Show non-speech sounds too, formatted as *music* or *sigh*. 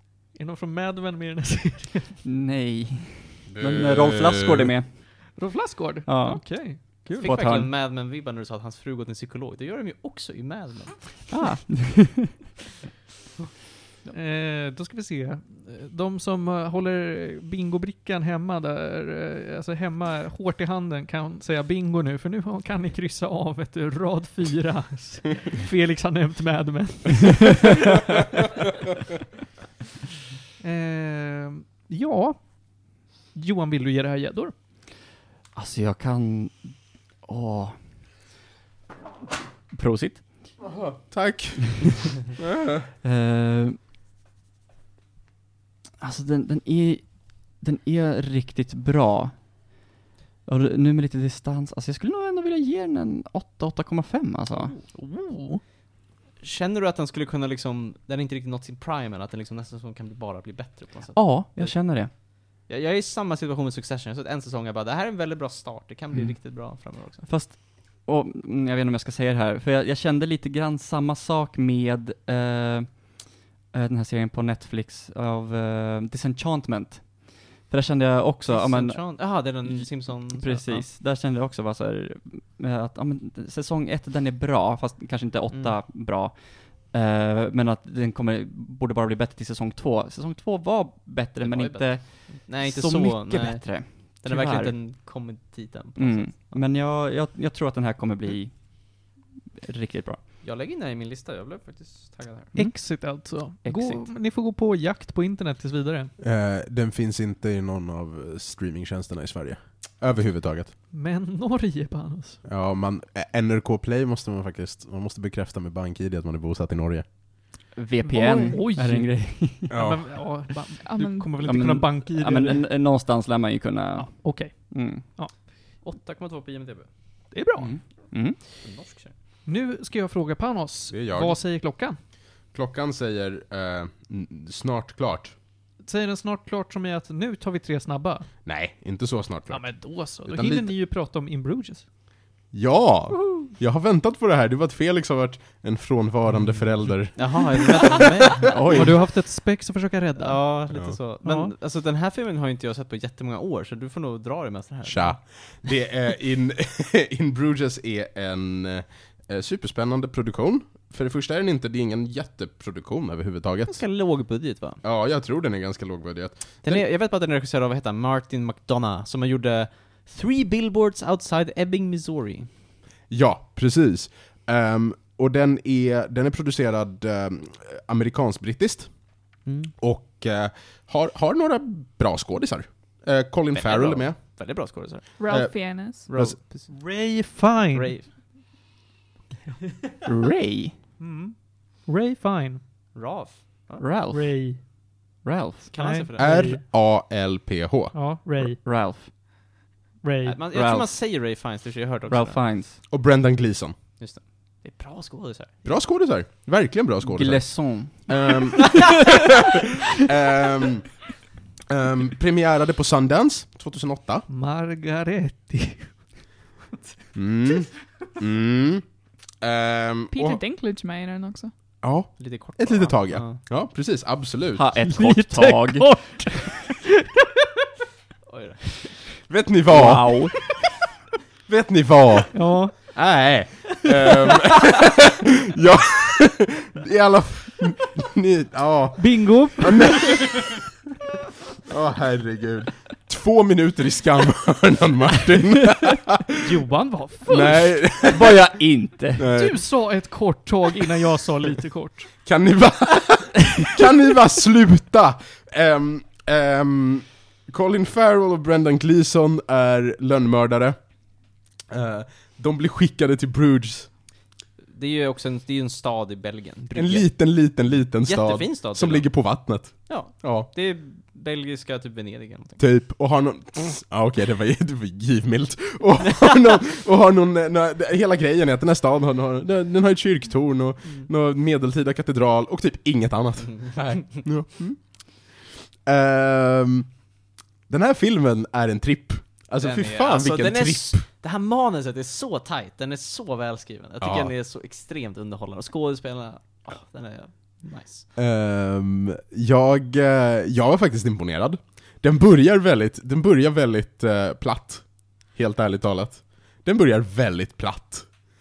det någon från Mad Men med i den här serien? Nej, men eh, Rolf Lassgård är med. Rolf Lassgård? Ja. Okej. Kul. Fick På ett verkligen hörn. Mad Men-vibbar när du sa att hans fru gått till en psykolog. Det gör de ju också i Mad Men. Ah. Eh, då ska vi se. Eh, De som eh, håller bingobrickan hemma där, eh, alltså hemma hårt i handen kan säga bingo nu, för nu har- kan ni kryssa av ett eh, rad *laughs* fyra. Felix har nämnt Mad Men. eh, ja. Johan, vill du ge det här gäddor? Alltså jag kan... Åh. Prosit. Tack. Eh, alltså den, den är... Den är riktigt bra. Och nu med lite distans, alltså jag skulle nog ändå vilja ge den en 8, 8,5 alltså. Oh. Känner du att den skulle kunna liksom, den har inte riktigt nått sin prime än, att den liksom nästa säsong kan bli, bara bli bättre på något sätt? Ja, jag känner det. Jag, jag är i samma situation med Succession, så att en säsong jag bara, det här är en väldigt bra start, det kan bli Mm. riktigt bra framöver också. Fast, och, mm, jag vet inte om jag ska säga det här, för jag, jag kände lite grann samma sak med eh, eh, den här serien på Netflix av eh, Disenchantment. För där kände jag också, ja men, Mm, Simpson- Jaha, det är den Simpson... Precis, där kände jag också bara så här, eh, att ja, men, säsong ett den är bra, fast kanske inte åtta Mm. bra. Eh, men att den kommer, borde bara bli bättre till säsong två. Säsong två var bättre, Det men var ju inte, bättre. Ja. Nej, inte så, så, mycket nej. bättre. Den har verkligen tyvärr. inte kommit dit än. på något Mm. sätt. Men jag, jag, jag tror att den här kommer bli riktigt bra. Jag lägger in den i min lista, jag blev faktiskt taggad här. Mm. Exit alltså. Gå, Exit. ni får gå på jakt på internet tills vidare. Eh, den finns inte i någon av streamingtjänsterna i Sverige. Överhuvudtaget. Men Norge, Panos. Ja, man, eh, NRK Play måste man faktiskt, man måste bekräfta med BankID att man är bosatt i Norge. VPN Oj. är en grej. Ja. Men, ja, ba- Ja, du men- kommer väl Ja, inte men- kunna banka i det? Ja, men eller? n- någonstans lär man ju kunna... ja, Okej, Mm. 8,2 på IMDB. det är bra. Mm. Mm. En Norsk tjej. Nu ska jag fråga Panos. Det är jag. Vad säger klockan? Klockan säger eh, n- snart klart. Säger den snart klart som är att nu tar vi tre snabba? Nej, inte så snart Ja klart. men då så. Då Utan hinner lite- ni ju prata om In Bruges. Ja! Jag har väntat på det här, det var att Felix har varit en frånvarande *laughs* förälder. Jaha, är *laughs* det rätt *laughs* med? Har du haft ett spex att försöka rädda? Ja, lite Ja. så. Men Ja. alltså den här filmen har ju inte jag sett på jättemånga år, så du får nog dra det mesta här. Tja! Det är in, *laughs* in Bruges är en eh, superspännande produktion. För det första är den inte, det är ingen jätteproduktion överhuvudtaget. Ganska låg budget va? Ja, jag tror den är ganska lågbudget. Den Den- är, jag vet bara att den är regisserad av, vad heter han, Martin McDonough, som har gjorde Three Billboards Outside Ebbing, Missouri. Ja, precis. Ehm, och den är, den är producerad um, amerikansk-brittiskt. Mm. Och eh, har, har några bra skådisar. Eh, Colin Väldigt Farrell bra. är med. Väldigt bra skådisar. Eh, Ralph Fiennes. Alltså- Precis. Ray Fine. Ray. Ray. Ray? Mm. Ray Fine. Ralph. Ralph? Ray. Ralph? Kan man Nej. sig för det? Äh. R-A-L-P-H. Ja, Ray. Ralph. Ray. Nej, Man, jag tror Ralph. man säger Ray Fiennes, det har jag hört också. Ralph Fiennes. Och Brendan Gleeson. Det är bra skådisar. Bra skådisar. Verkligen bra skådisar. Glesson. Ehm, ehm, ehm, premiärade på Sundance 2008. Margaretti. Mm. Mm. Ehm, Peter och, Dinklage med i den också. Ja, Lite kort Ett bara. litet tag, ja precis. Absolut. Ha *laughs* ett kort tag. kort. Oj då. Vet ni vad? Wow. *laughs* Vet ni vad? Ja. Nej. Ehm, *laughs* ja, i alla f- ni, ja, Bingo. ja herregud. Tf- Två minuter i skamhörnan Martin. Johan var full. Nej, Var jag inte. nej. Du sa ett kort tag innan jag sa lite kort. Kan ni va? Kan ni va sluta? Ehm, ehm, Colin Farrell och Brendan Gleeson är lönnmördare. Eh, de blir skickade till Bruges. Det är ju också en, det är ju en stad i Belgien. Brygge. En liten, liten, liten stad. Jättefin stad. Som till och med. ligger på vattnet. Ja, Ja, det är belgiska typ Venedig eller någonting. typ. Och har någon... Ja okej, det var, *laughs* det var givmilt. Och har någon... Och har någon eh, nå- det- hela grejen är att den här staden har, har, den den har ett kyrktorn och Mm. någon medeltida katedral och typ inget annat. *laughs* Nej. Ja. Mm. Ehm, den här filmen är en tripp. Alltså fy fan vilken den är tripp. s- Det här manuset är så tight, den är så välskriven. Jag tycker Ja. den är så extremt underhållande. Och skådespelarna, ah, den är nice. Ehm, jag, eh, jag var faktiskt imponerad. Den börjar väldigt, den börjar väldigt eh, platt. Helt ärligt talat. Den börjar väldigt platt.